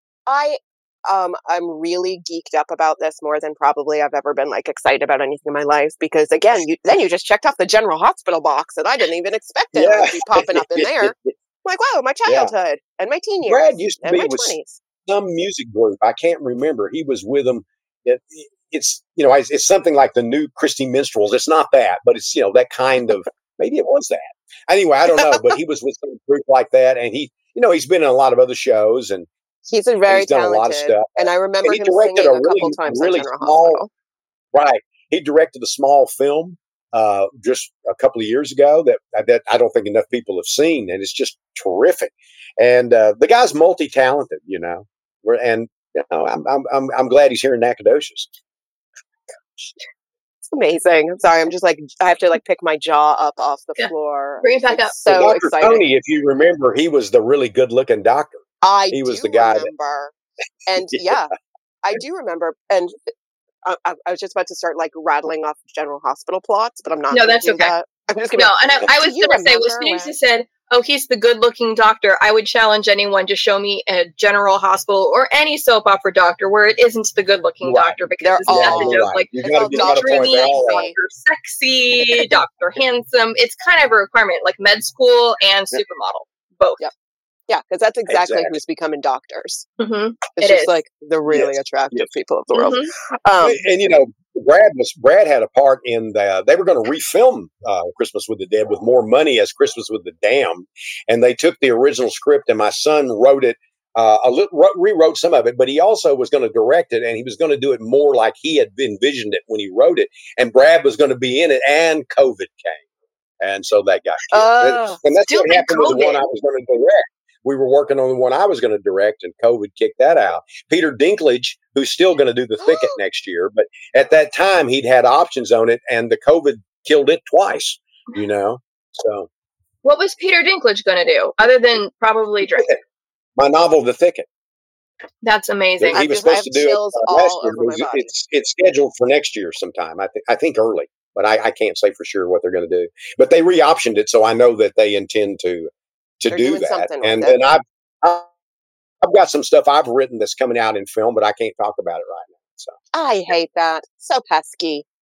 I um I'm really geeked up about this more than probably I've ever been like excited about anything in my life because again, you then you just checked off the general hospital box and I didn't even expect it yeah. to be popping up in there. like, wow, my childhood yeah. and my teen years. Brad used to be with 20s. some music group. I can't remember. He was with them. It, it's you know, it's, something like the new Christy Minstrels. It's not that, but it's you know that kind of maybe it was that. Anyway, I don't know, but he was with some group like that, and he, you know, he's been in a lot of other shows, and he's a very he's done talented, a lot of stuff. And I remember and he him directed a, really, a couple times really small, Hospital. Right, he directed a small film uh, just a couple of years ago that that I don't think enough people have seen, and it's just terrific. And uh, the guy's multi talented, you know. And you know, I'm I'm I'm, I'm glad he's here in Nacogdoches amazing. I'm sorry, I'm just like I have to like pick my jaw up off the yeah. floor. Bring it back up. So Dr. exciting. Tony, if you remember, he was the really good looking doctor. I he was the guy remember. That, and yeah. yeah. I do remember. And uh, I, I, was just about to start like rattling off general hospital plots, but I'm not. No, that's okay. That. I'm just gonna, no, and I, I was going to say, as soon as you said oh, he's the good looking doctor, I would challenge anyone to show me a general hospital or any soap opera doctor where it isn't the good looking right. doctor because They're all message right. like oh, Doctor Doctor Sexy, Doctor Handsome. It's kind of a requirement, like med school and supermodel, both. Yep. Yeah, because that's exactly, exactly, who's becoming doctors. Mm-hmm. It's it just is. like the really yes. attractive yes. people of the world. Mm-hmm. Um, and, and, you know, Brad was Brad had a part in the. They were going to refilm uh, Christmas with the Dead with more money as Christmas with the Damned, and they took the original script and my son wrote it. Uh, a little rewrote some of it, but he also was going to direct it, and he was going to do it more like he had envisioned it when he wrote it. And Brad was going to be in it, and COVID came, and so that got killed. Uh, and that's what happened COVID. with the one I was going to direct we were working on the one I was going to direct, and COVID kicked that out. Peter Dinklage, who's still going to do the thicket next year, but at that time he'd had options on it, and the COVID killed it twice. You know, so what was Peter Dinklage going to do other than probably direct? My novel, The Thicket. That's amazing. He was supposed to do it uh, last year. It was, it's it's scheduled for next year sometime. I think I think early, but I, I can't say for sure what they're going to do. But they re-optioned it, so I know that they intend to to do that. And then I've I've got some stuff I've written that's coming out in film, but I can't talk about it right now. So I hate that. So pesky.